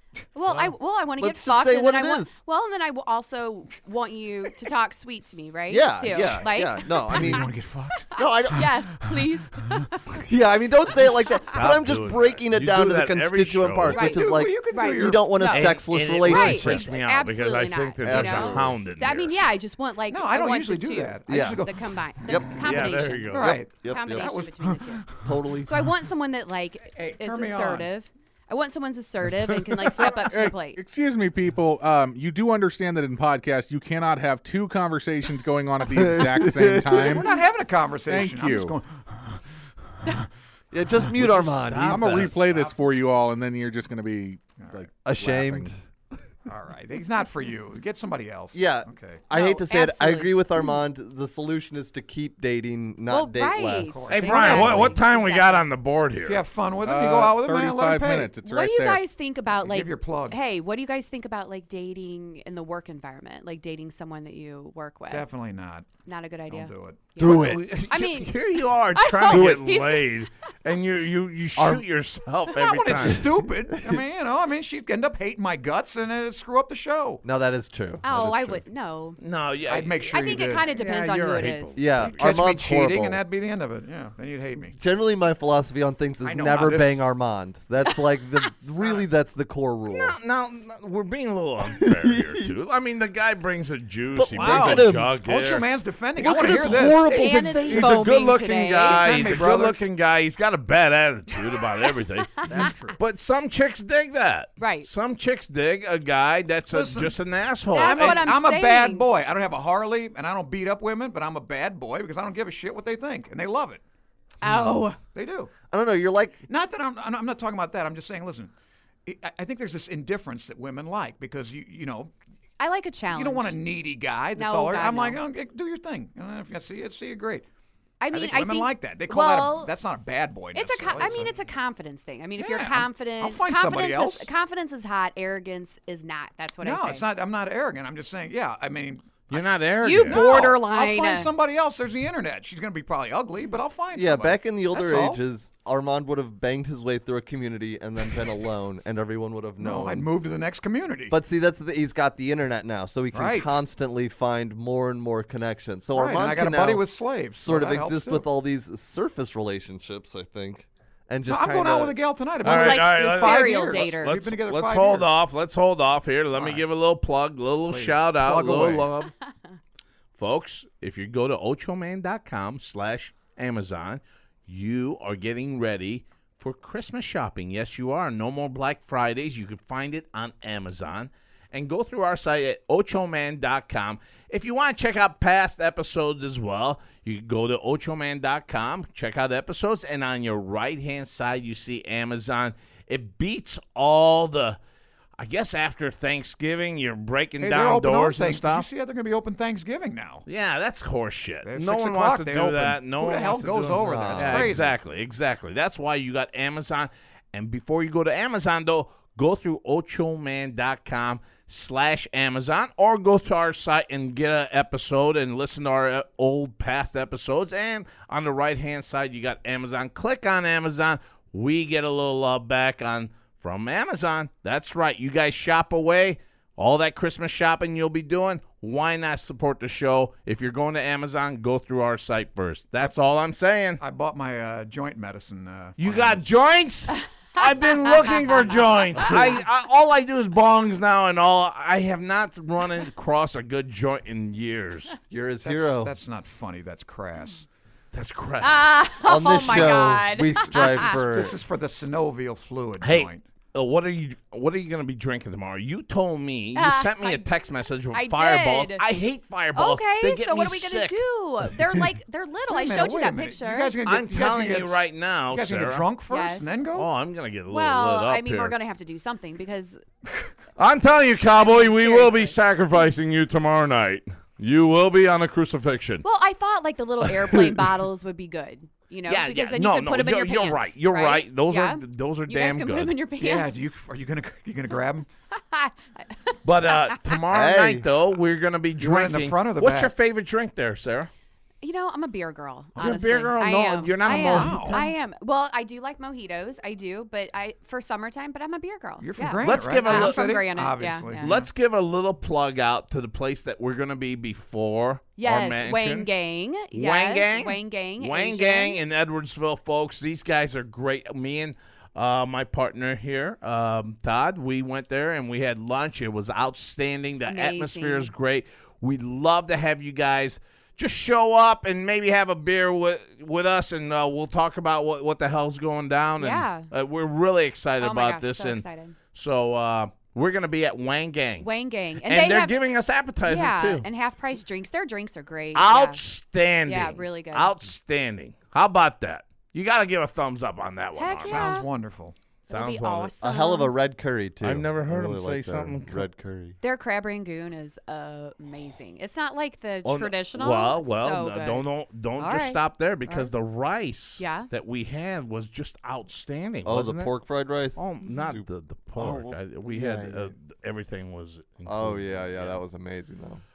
Well, I well I want to get let's just fucked. say and what then it I want, is. well, and then I w- also want you to talk sweet to me, right? Yeah, Too. yeah, Like, yeah. No, I mean, you want to get fucked? no, I don't. Yes, please. Yeah, I mean, don't say it like that. but I'm just doing that. breaking it You down do to the that every constituent show. parts, Right. which is Dude, like you can do Right. your you don't want a No. sexless And- and it really Right. relationship. freaks me out because Absolutely I think not. that You there's know? a hound in I there. mean, yeah, I just want like No, I don't want the usually do two. that. I Yeah. usually go, The combine, the Yep. combination. Yeah, there you go. right. Yep, yep. combination That was- between the two. Totally. So I want someone that like Hey, is turn me on. assertive. I want someone's assertive and can like step up to Hey, the plate. Excuse me, people. Um, you do understand that in podcasts, you cannot have two conversations going on at the exact same time. We're not having a conversation. Thank I'm just you. going, Yeah, just mute Armand. I'm He's gonna replay this for you all, and then you're just gonna be like ashamed. laughing. all right, he's not for you. Get somebody else. Yeah. Okay. I No, hate to say it. I absolutely. agree with Armand. The solution is to keep dating, not Well, date right. less. Hey, Brian, what, what time we got Exactly. on the board here? If you have fun with him, you Uh, go out with him, man. Let him Thirty-five pay. minutes. It's what right do you there. guys think about like give your plug. Hey, what do you guys think about like dating in the work environment, like dating someone that you work with? Definitely not. Not a good idea. Don't do it. Do it. I mean- here you are I trying to know. get He's- laid, and you you you shoot yourself Not every when it's time. stupid. I mean, you know, I mean, she'd end up hating my guts and it'd screw up the show. Now that is true. Oh, I would no. No, yeah, I'd make sure I think you it did. kind of depends Yeah, on who you're it is. hateful. Yeah, You'd catch me Armand's cheating, horrible. and that'd be the end of it. Yeah, then you'd hate me. Generally, my philosophy on things I is know never how this- bang Armand. That's like the really that's the core rule. Now, now we're being a little unfair here too. I mean, the guy brings a juice, he look brings at a him. jug What's here. your man's defending? I Look want at to his hear this. horrible. And it's He's a foaming good-looking today. guy. Defend He's me, a brother. good-looking guy. He's got a bad attitude about everything. that's true. But some chicks dig that. Right. Some chicks dig a guy that's a, Listen, just an asshole. that's And- what I'm I'm a bad saying. boy. I don't have a Harley, and I don't beat up women, but I'm a bad boy because I don't give a shit what they think, and they love it. Oh, They do. I don't know. You're like Not that I'm. I'm not talking about that. I'm just saying. Listen, I, I think there's this indifference that women like because you you know I like a challenge. you don't want a needy guy. That's No, all. God, I'm no. like, oh, g- do your thing. And if you see it, see it, great. I mean, think I women think- like that. They call well, that. A, that's not a bad boy. It's a. co- necessarily. I mean, it's a confidence thing. I mean, if you're Yeah, I'll- I'll confident, find confidence somebody else. Is, confidence is hot. Arrogance is not. That's what I No, say. it's not. I'm not arrogant. I'm just saying. Yeah, I mean. You're not arrogant. You no, borderline. I'll find somebody else. There's the internet. She's gonna be probably ugly, but I'll find. yeah. somebody. Back in the older That's all. ages, Armand would have banged his way through a community and then been alone, and everyone would have known. No, Oh, I'd move to the next community. But see, that's the, he's got the internet now, so he can Right. constantly find more and more connections. So Right, and Armand I got a can buddy now with slaves, so sort of that helps exist too. with all these surface relationships, I think, and No, just I'm going out kinda- with a gal tonight. I've All been right, Like all right, the let's- five serial years. dater. We've Let's, been together let's five hold years. off. Let's hold off here. Let me right. give a little plug, little shout out, Plug little away. love. Folks, if you go to ochoman.com slash Amazon, you are getting ready for Christmas shopping. Yes, you are. No more Black Fridays. You can find it on Amazon. And go through our site at ochoman.com. If you want to check out past episodes as well, you can go to ochoman.com, check out episodes, and on your right hand side, you see Amazon. It beats all the, I guess after Thanksgiving, you're breaking Hey, they're down open on doors and Thanks- stuff. Did you see how they're going to be open Thanksgiving now? Yeah, that's horse shit. At No six one o'clock wants to they do open. that. No Who one the hell wants to goes do it. over that? It's Yeah, crazy. Exactly, exactly. That's why you got Amazon. And before you go to Amazon, though, go through ochoman.com slash Amazon or go to our site and get an episode and listen to our uh, old past episodes. And on the right-hand side, you got Amazon. Click on Amazon. We get a little love back on from Amazon. That's right. You guys shop away. All that Christmas shopping you'll be doing, why not support the show? If you're going to Amazon, go through our site first. That's all I'm saying. I bought my uh, joint medicine. Uh, You plan. got joints? I've been looking for joints. I, I all I do is bongs now, and all I have not run across a good joint in years. You're his That's- hero. That's not funny. That's crass. That's crap. Ah, on this oh my show, God. we strive for This is for the synovial fluid Hey, joint. uh, what are you What are you going to be drinking tomorrow? You told me you Ah, sent me a I- text message with I fireballs. did. I hate fireballs. They Okay, get so what me are we sick. gonna do? They're like they're little. Wait a I showed minute, you wait a that minute. picture. You guys are gonna get, I'm you guys are telling gonna you get- right now, You guys are gonna Sarah. get drunk first Yes. and then go? Oh, I'm going to get a little well, lit up I mean, here. we're gonna have to do something because I'm telling you, cowboy, we will be Seriously. sacrificing you tomorrow night. You will be on a crucifixion. well, I thought like the little airplane bottles would be good. You know, yeah, because yeah. then no, you could no, put them in you're, your you're pants. right. You're right. Those Yeah? are those are you damn guys can good. put them in your pants. yeah, do you are you gonna you gonna grab him? But uh, tomorrow Hey. night, though, we're gonna be You want it drinking. in the front or the What's back? your favorite drink there, Sarah? You know, I'm a beer girl. a beer Honestly. girl? I No, am. you're not I a am. mojito. I am. Well, I do like mojitos. I do, but I for summertime. But I'm a beer girl. You're from yeah. Granite, Let's right? give a Kansas look- I'm from City? Granite, yeah, Obviously. yeah. Let's give a little plug out to the place that we're gonna be before. our Yes, mansion. Wayne Gang. Yes, Wang Gang. Wayne Gang. Wang Asian. Gang in Edwardsville, folks. These guys are great. Me and uh, my partner here, um, Todd, we went there and we had lunch. It was outstanding. the amazing. atmosphere is great. We'd love to have you guys just show up and maybe have a beer with, with us and uh, we'll talk about what, what the hell's going down. And, uh, we're really excited Oh my about gosh, this. so and excited. so uh, we're going to be at Wang Gang. Wayne Gang. And, and they are have, giving us appetizers yeah, too. and half price drinks. Their drinks are great. yeah. Outstanding. Yeah, really good. Outstanding. How about that? You got to give a thumbs up on that one. Heck Arnold. yeah. Sounds wonderful. It'll be Sounds wonderful. awesome. A hell of a red curry too. I've never I heard 'em really say like that something co- Red curry. Their crab rangoon is amazing. It's not like the Oh, no. traditional. Well, it's well, so no, good. don't don't, don't All just right. stop there because the rice Yeah. that we had was just outstanding. Oh, wasn't the it? pork fried rice. Oh, not Soup. the the pork. well, I- we yeah, had yeah. uh, everything was. Included. Oh yeah, yeah, that was amazing Mm. though.